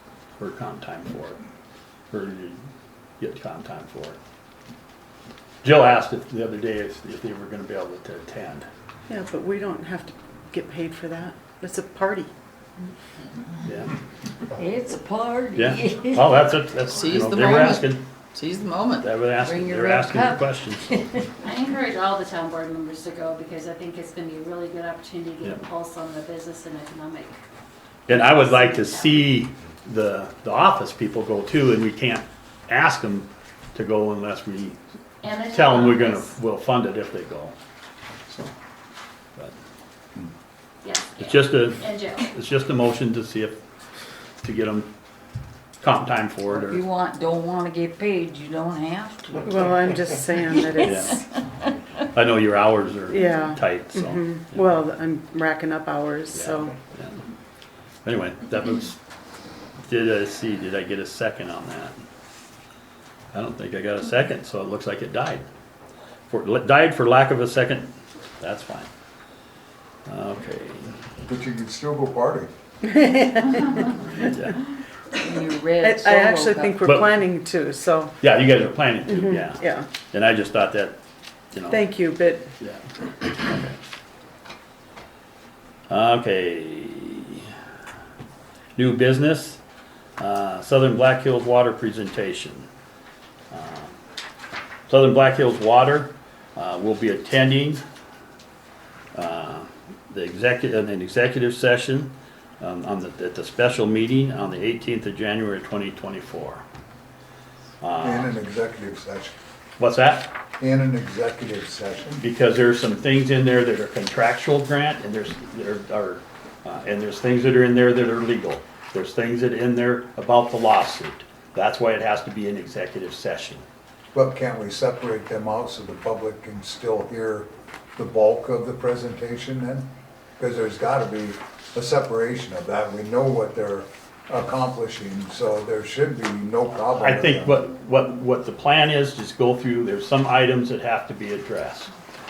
or comp time for it, or you get comp time for it. Jill asked if, the other day if, if they were gonna be able to attend. Yeah, but we don't have to get paid for that. It's a party. Yeah, it's a party. yeah. Well, that's it, that's, you Seize know, the they were moment. asking, Seize the moment. they were asking, Bring they your were red asking the cup. questions. I encourage all the town board members to go because I think it's gonna be a really good opportunity to get a Yeah. pulse on the business and economic. And I would like to see the, the office people go too, and we can't ask them to go unless we and the tell them town we're gonna, office. we'll fund it if they go. So, but Yes, It's just a, and Joe. it's just a motion to see if, to get them comp time for it, If you or, want, don't wanna get paid, you don't have to. Well, I'm just saying that it's I know your hours are Yeah. tight, so. mhm. well, I'm racking up hours, so yeah. Anyway, that was, did I see, did I get a second on that? I don't think I got a second, so it looks like it died. For, died for lack of a second, that's fine. Okay, But you can still go party. yeah, Bring your I, red I solo actually cup. think we're But- planning to. So yeah, you guys are planning to, yeah, yeah, and I just thought that, you know. Mm-hmm. thank you, but Yeah. Okay. New business, uh, Southern Black Hills Water presentation. Uh, Southern Black Hills Water, uh, will be attending, uh, the executive, an executive session, um, on the, at the special meeting on the eighteenth of January twenty twenty-four. In an executive session. What's that? In an executive session. because there's some things in there that are contractual grant, and there's, there are, uh, and there's things that are in there that are legal. There's things that are in there about the lawsuit. That's why it has to be an executive session. But can we separate them out so the public can still hear the bulk of the presentation then? Because there's gotta be a separation of that. We know what they're accomplishing, so there should be no problem. I with think them. what, what, what the plan is, just go through, there's some items that have to be addressed.